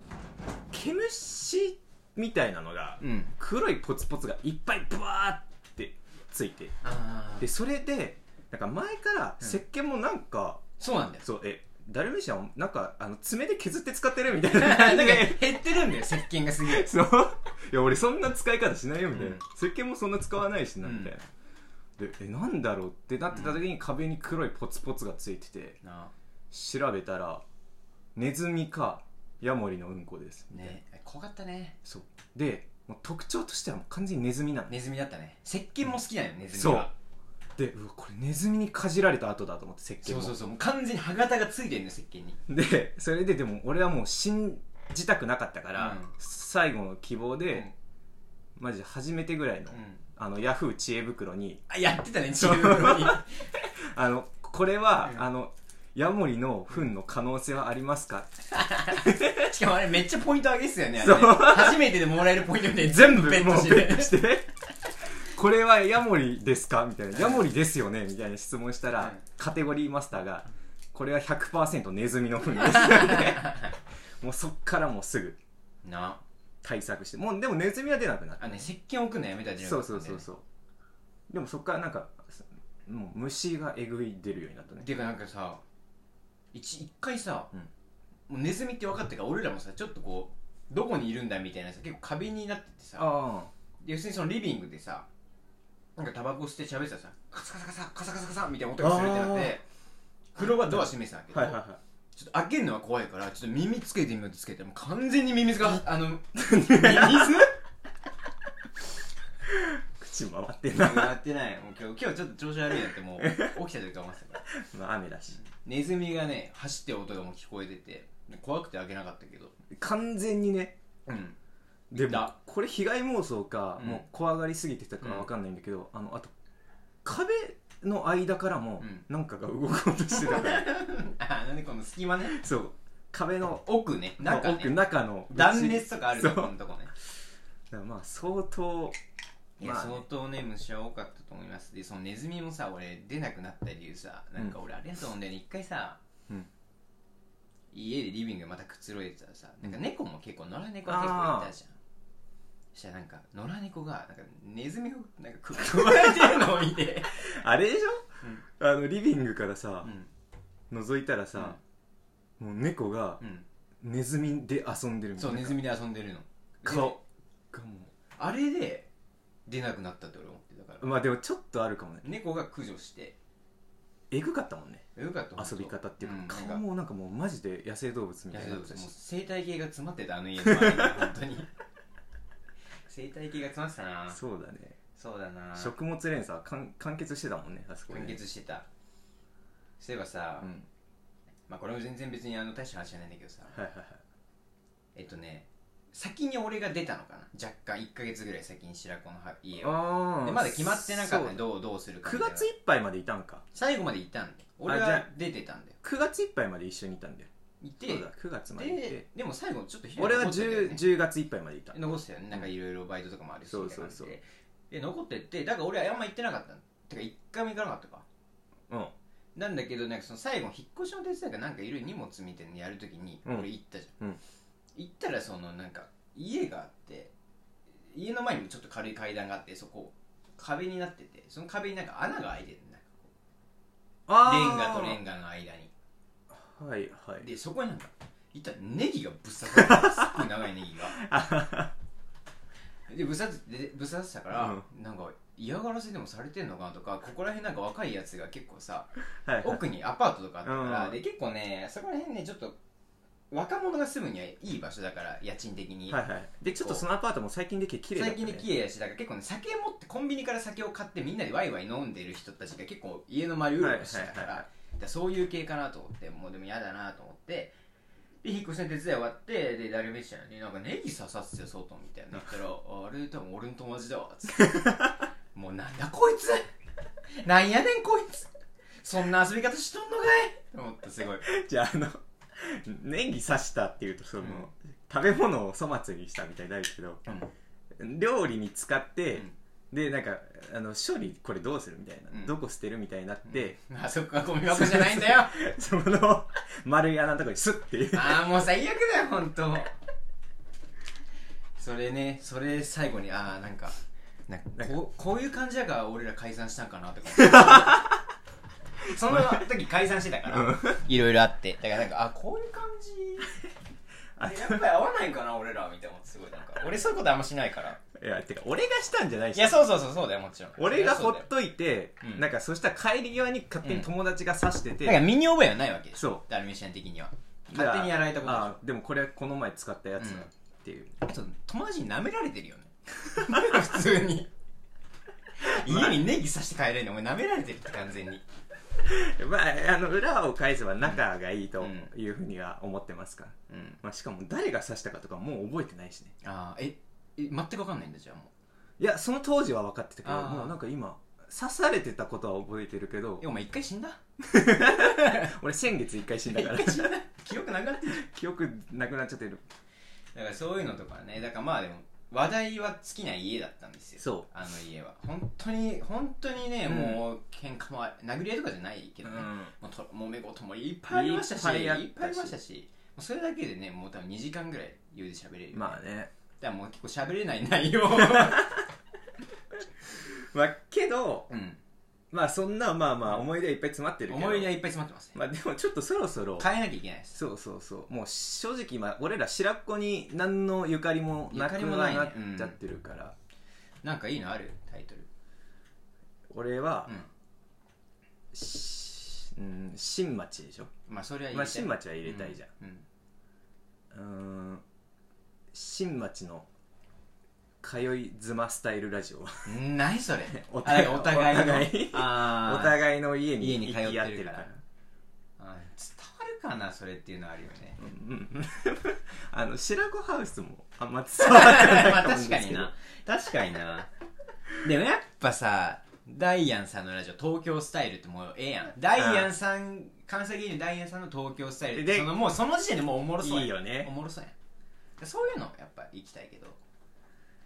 毛虫みたいなのがうん黒いポツポツがいっぱいブワーってついてあであそれでなんか前から石鹸もなんか、そうなんだよそうえダルメシアンなんかあの爪で削って使ってるみたいな なんか 感じで減ってるんだよ石鹸がすげえそう いや俺そんな使い方しないよみたいな、うん石鹸もそんな使わないしなみたいな、でえなんだろうってなってた時に壁に黒いポツポツがついててな調べたらネズミかヤモリのうんこですみたいな、ね怖かったねそうでもう特徴としてはもう完全にネズミなの、ネズミだったね石鹸も好きなのよネズそミうはでうわこれネズミにかじられた後だと思って石鹸そもうそうそうもう完全に歯型がついてるの石鹸にでそれででも俺はもう信じたくなかったから、うん最後の希望うでん、マジで初めてぐらいの,、うんあのヤフー知恵袋にあやってたね自分にあのこれは、うんあのヤモリの糞の可能性はありますか、しかもあれめっちゃポイント上げっすよねあれそうね初めてでもらえるポイントで全部ベッもうトしてベッるトしてこれはヤモリですかみたいな「ヤモリですよね」みたいな質問したら、うんカテゴリーマスターが「これは100%ネズミ の糞です」ってもうそっからもうすぐな対策してもうでもネズミは出なくなったあね石鹸置くのやめた自そ分うそうそうそうでもそっからなんかすもう虫がえぐい出るようになったねていうかなんかさ一一回さ、うんもうネズミって分かってから俺らもさちょっとこうどこにいるんだみたいなさ結構過敏になっててさあで要するにそのリビングでさなんかタバコ吸って喋ってたらさカサカサカサカサカサカサみたいな音がするってなっあーて風呂場ドア閉めてたんだけあど、はいはいはちょっと開けるのは怖いからちょっと耳つけてみようってつけてもう完全にミミズがあ のミミズい口回ってんな、やってないもう今日今日ちょっと調子悪いなってもう起きた時から思ってた からまあ、雨だしネズミがね走ってる音がもう聞こえてて怖くて開けなかったけど完全にねうん でもだこれ被害妄想か、うんもう怖がりすぎてたかうんわかんないんだけど、あのあと壁の間からもうんなんかが動こうとしてた から、あなんでこの隙間ねそう壁の奥ね中奥ね中の断熱とかあるそとうこのとこねだからまあ相当いや、まあね相当ね虫は多かったと思いますでそのネズミもさ俺出なくなった理由さなんか俺あれやと思うんだよね一回さ、うん家でリビングまたくつろいでたらさなんか猫も結構野良猫あーが結構いたじゃんそしたらなんか野良猫がなんかネズミをなんかくくわえてるのを見て、あれでしょあのリビングからさう、ん覗いたらさ、もう猫がうんうんネズミで遊んでるみたいそうなネズミで遊んでるの顔でがもあれで出なくなったって俺思ってたうからまあでもちょっとあるかもね猫が駆除してえぐかったもんねよかった遊び方っていうか、んなん顔もなんかもうマジで野生動物みたいに野生な動って物たもうし生態系が詰まってたあの家の周りに本 当に生態系が詰まってたなそそうだねうだな食物連鎖かん完結してたもんねあそこね完結してたそういえばさ、うんまあ、これも全然別にあの大した話じゃないんだけどさはいはいはいえっとね先に俺が出たのかな若干1か月ぐらい先に白子の家をあでまだ決まってなかったねねどうどうするかみ9たいな月いっぱいまでいたんか最後まで行ったんだよ俺あじゃはあ出てたんだよ9月いっぱいまで一緒にいたんだよ行ってそうだ9月までいてででも最後ちょっとひどい俺は残ってたよね 10, 10月いっぱいまでいた残ってたよねなんかいろいろバイトとかもあるしそうそうそうみたいな感じでで残ってってだから俺はあんま行ってなかったのてか一回も行かなかったかうんなんだけどなんかその最後引っ越しの手伝いかなんかいる荷物みたいなのやるときにうん俺行ったじゃん、うん行ったらそのなんか家があって家の前にもちょっと軽い階段があってそこ壁になっててその壁になんか穴が開いてるのなんかこうレンガとレンガの間にガはいはいでそこになんかいったらネギがぶっ刺さってたすっごい長いネギがでぶっ刺さってでぶっ刺さってたから、なんか嫌がらせでもされてんのかなとかここら辺なんか若いやつが結構さはいはい奥にアパートとかあったから、うんで結構ねそこら辺ねちょっと若者が住むにはいい場所だから家賃的に、はいはいでちょっとそのアパートも最近できて綺麗だっ最たね近で綺麗やしだから結構ね酒持ってコンビニから酒を買ってみんなでワイワイ飲んでる人たちが結構家の周りうろうろしてたから,、はいはいはいはいそういう系かなと思ってもうでも嫌だなと思ってで引っ越しの手伝い終わってでダルメシアになんかネギ刺さってたよ外みたいな言ったら「あれ多分俺の友達だわ」つって「もうなんだこいつなんやねんこいつそんな遊び方しとんのかい!」と思ってすごい じゃああのネギ刺したっていうとその、食べ物を粗末にしたみたいになるけどうん料理に使って、でなんかあの処理これどうするみたいな、うんどこ捨てるみたいになって、うんあそこがゴミ箱じゃないんだよ その丸い穴のとこにスッて ああもう最悪だよ本当。それねそれ最後にああなんかなんかなんかこうこういう感じだから俺ら解散したんかなとか その時解散してたからいろいろあってだからなんかあこういう感じあやっぱり合わないんかな俺らみたいなすごいなんか俺そういうことあんましないからいやてか俺がしたんじゃないいしやそうそうそうそうだよもちろん俺がそほうだよっといて、うんなんかそしたら帰り際に勝手に友達が刺してて、だから身に覚えはないわけでしょそうダルメシアン的にはだから勝手にやられたことでしょあでもこれこの前使ったやつだっていう、あと友達に舐められてるよね 普通 に家にネギ刺して帰れんのお前舐められてるって完全にまああの裏を返せば仲がいいというふうには思ってますから、うんまあ、しかも誰が刺したかとかもう覚えてないしねああええ全く分かんないんだじゃあもいやその当時は分かってたけどあーもうなんか今刺されてたことは覚えてるけどうえお前一回死んだ俺先月一回死んだ一から回死んだ記憶なくなってんじゃん 記憶なくなっちゃってるだからそういうのとかねだからまあでも話題は尽きない家だったんですよそうあの家は本当に本当にね、うんもう喧嘩もあ殴り合いとかじゃないけどね、もうと揉め事もいっぱいありましたしいっぱいあったしいっぱいありましたしもうそれだけでねもう多分2時間ぐらい余裕で喋れるよね、まあねだからもう結構喋れない 内容まあけどうんまあそんなまあまあ思い出はいっぱい詰まってるけど思い出はいっぱい詰まってますね、まあでもちょっとそろそろ変えなきゃいけないですそうそうそうもう正直今俺ら白子に何のゆかりもなくゆかりもないねなっちゃってるから、なんかいいのあるタイトル俺はう、んしうん、新町でしょ、まあそれは入まあ、れたい新町は入れたいじゃん、うん、うんうーん新町の通い妻スタイルラジオ何それ お互いあお互いのお互いあーお互いの家に家に通ってるから行き合あー伝わるかなそれっていうのはあるよねうんうん あの白子ハウスもあんま伝わってないまあと思うん確でかすにけどな確かになでもやっぱさダイアンさんのラジオ東京スタイルってもうええやんダイアンさん関西芸人のダイアンさんの東京スタイルってでそのもうその時点でもうおもろそうやんいいよねおもろそうやんそういうのやっぱ行きたいけど